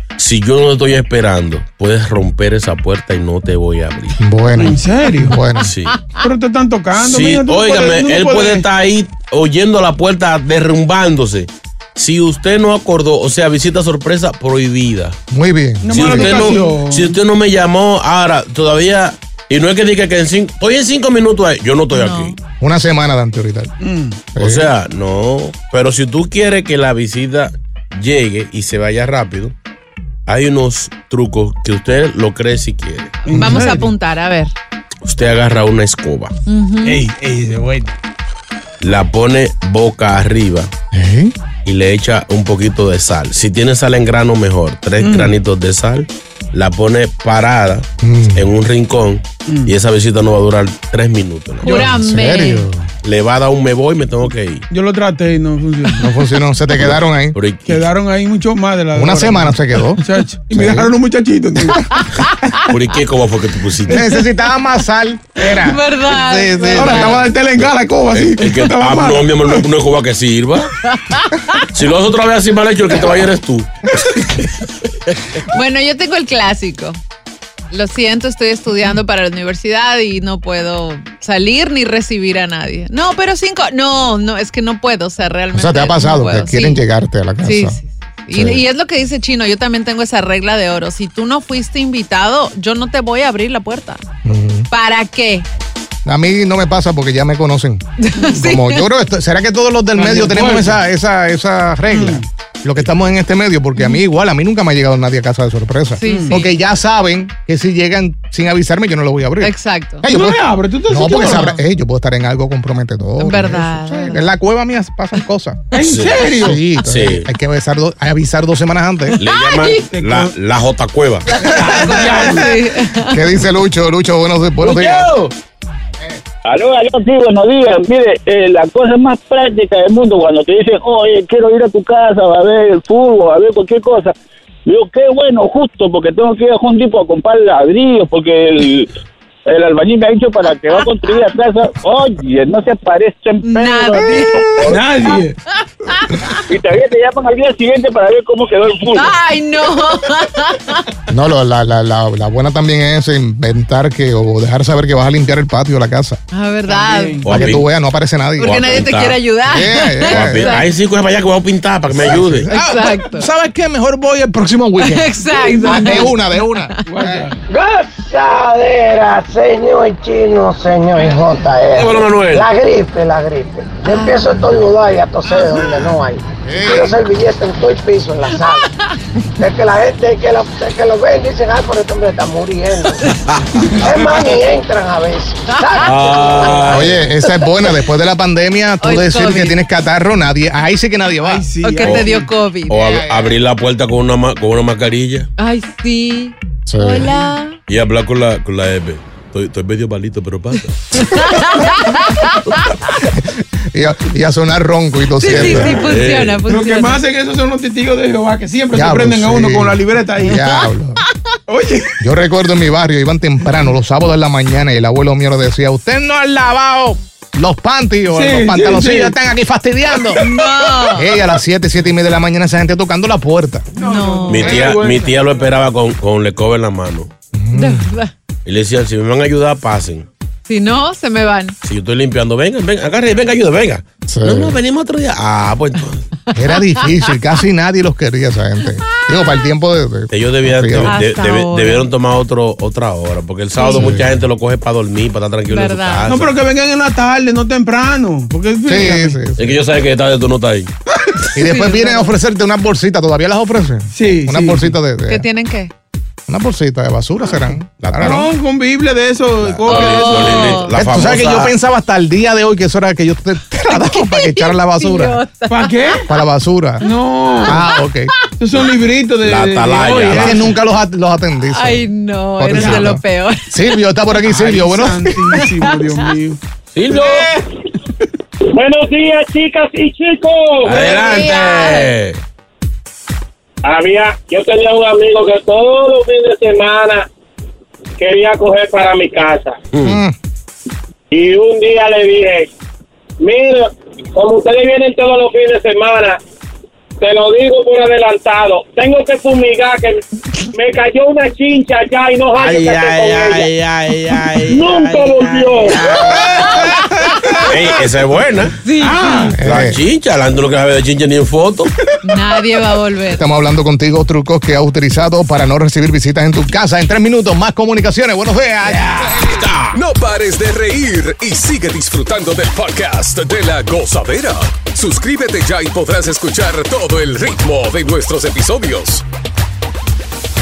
si yo no lo estoy esperando, puedes romper esa puerta y no te voy a abrir. Bueno. ¿En serio? Bueno. Sí. Pero te están tocando. Sí, mira, tú no óigame, puedes- tú no él puedes- puede estar ahí oyendo la puerta derrumbándose. Si usted no acordó, o sea, visita sorpresa prohibida. Muy bien. si, usted no, si usted no me llamó ahora, todavía, y no es que diga que en cinco, estoy en cinco minutos ahí, yo no estoy aquí. Una semana, Dante, ahorita. Mm. ¿Eh? O sea, no. Pero si tú quieres que la visita llegue y se vaya rápido, hay unos trucos que usted lo cree si quiere. Vamos a apuntar, a ver. Usted agarra una escoba. Ujú. la pone boca arriba ¿Eh? y le echa un poquito de sal. Si tiene sal en grano, mejor. Tres Mm. granitos de sal. La pone parada en un rincón Mm. y esa visita no va a durar tres minutos. ¿no? Júrame. ¿En serio? Le va a dar un me voy, me tengo que ir. Yo lo traté y no funcionó. No funcionó, se te quedaron ahí. Pero, ¿y qué? Quedaron ahí mucho más de la Una hora. semana se quedó. Muchacho. Y me Sí. dejaron un muchachito. tío. ¿Por qué? ¿Cómo fue que tú pusiste? Eh, Necesitaba más sal. Era. ¿Verdad? Sí, sí. Ahora te voy a dar telengana la escoba, así. El que, Estaba ah, mal. no, mi amor, no es una escoba que sirva. Si lo haces otra vez así mal hecho, el que te vaya eres tú. Bueno, yo tengo el clásico. Lo siento, estoy estudiando para la universidad y no puedo salir ni recibir a nadie. No, pero cinco. No, no, es que no puedo. O sea, O realmente. sea, te ha no pasado puedo, que quieren sí. llegarte a la casa. Sí, sí, sí. Y, Sí. y es lo que dice Chino, yo también tengo esa regla de oro. Si tú no fuiste invitado, yo no te voy a abrir la puerta. Ujú. ¿Para qué? A mí no me pasa porque ya me conocen. Como yo creo, esto- ¿será que todos los del Ay, medio Dios tenemos mío. esa, esa, esa regla? Mm. Los que estamos en este medio, porque a mí igual, a mí nunca me ha llegado nadie a casa de sorpresa. Sí, sí. Porque ya saben que si llegan sin avisarme, yo no lo voy a abrir. Exacto. Eh, yo Tú no puedo- me abres, tú te No, tú porque no. sabrá- eh, yo puedo estar en algo comprometedor. Verdad, Sí, En la cueva mía pasan cosas. ¿En Sí. serio? Sí, Sí. entonces hay que avisar, dos- hay que avisar dos semanas antes. Le llaman la, la J Cueva. ¿Qué dice Lucho? Lucho, buenos, buenos días. Aló, aló, sí, buenos días. Mire, eh, la cosa más práctica del mundo, cuando te dicen, oye, quiero ir a tu casa a ver el fútbol, a ver cualquier cosa. Digo, qué bueno, justo, porque tengo que ir a un tipo a comprar ladrillos, porque el, el albañil me ha dicho para que va a construir la casa. Oye, no se aparecen perros. Nadie. Y todavía te llaman al día siguiente para ver cómo quedó el fútbol. Ay, no. No, lo- la, la, la, la buena también es inventar que o dejar saber que vas a limpiar el patio de la casa. La verdad. O a Para que tú pin- veas, no aparece nadie. Porque nadie te quiere ayudar. O a pin- Ahí sí, coge para allá que voy a pintar para que me ayude. Ah, Exacto. ¿Sabes qué? Mejor voy el próximo weekend. Exacto. De una, de una. Gozadera, señor chino, señor JR. Dímelo, Manuel. La gripe, la gripe. Yo empiezo a estornudar y a toser de donde no hay. Quiero Eh, servilleta en todo el piso, en la sala. Es que la gente que, la, es que lo ven dicen, ay, pero este hombre está muriendo. es más, ni entran a veces. Oye, esa es buena. Después de la pandemia, tú Hoy decir COVID. que tienes catarro, nadie. Ahí sí que nadie va. o que te dio COVID. O ab- abrir la puerta con una, ma- con una mascarilla Ay, sí. Eh. Sí. Hola. y hablar con la, con la EPE. Estoy, estoy medio malito, pero pasa. Y a, y a sonar ronco y Sí, tosiendo. sí, sí, Eh, funciona, Lo que más hacen eso son los testigos de Jehová, que siempre Diablo, sorprenden a uno sí. con la libreta ahí. Diablo. Oye. Yo recuerdo en mi barrio, iban temprano, los sábados en la mañana, y el abuelo mío le decía, usted no ha lavado los panties o Sí, los sí, pantaloncillos sí. están aquí fastidiando. No. Ey, a las 7, 7 y media de la mañana esa gente tocando la puerta. Mi tía, mi tía lo esperaba con, con le cobre en la mano. Y le decía, si me van a ayudar, pasen. Si no, se me van. Si yo estoy limpiando, vengan, vengan, agarre, venga, ayuda, venga. No, no, venimos otro día. Ah, pues entonces. Era difícil, casi nadie los quería esa gente. Digo, para el tiempo de... de- Ellos debían, Confío. de- de- Hasta debe- ahora. debieron tomar otro, otra hora, porque el sábado Sí. mucha gente lo coge para dormir, para estar tranquilo en su casa. No, pero que vengan en la tarde, no temprano. Porque fíjate. Es que yo sabía que tarde tú no estás ahí. y después vienen a ofrecerte unas bolsitas, ¿todavía las ofrecen? Sí. Unas bolsitas de... ¿Qué de tienen que? unas bolsitas de basura serán. Ahora no. No, con Biblia de eso. cobre, eso. Eh, Oh. Tú sabes que yo pensaba hasta el día de hoy que eso era que yo te, te la daba para que echara la basura. ¿Para qué? Para la basura. No. Ah, ok. Esos son libritos de. de- de hoy, Es ¿eh? que nunca los, at- los atendí. Ay, no, Por eres de ejemplo. lo peor. Silvio está por aquí, Silvio. Bueno. Dios mío. Silvio. Buenos días, chicas y chicos. Adelante. Había, yo tenía un amigo que todos los fines de semana quería coger para mi casa. Mm. Y un día le dije, mira, como ustedes vienen todos los fines de semana, te lo digo por adelantado, tengo que fumigar que me cayó una chincha allá y no hay Ay, que ay, hacer con ay, ella". ay, ay. Nunca volvió. Ey, esa es buena. Ah, Sí. la chincha, la gente no que sabe de chincha ni en foto. Nadie va a volver. Estamos hablando contigo trucos que has utilizado para no recibir visitas en tu casa. En tres minutos, más comunicaciones. Buenos días. No pares de reír y sigue disfrutando del podcast de la gozadera. Suscríbete ya y podrás escuchar todo el ritmo de nuestros episodios.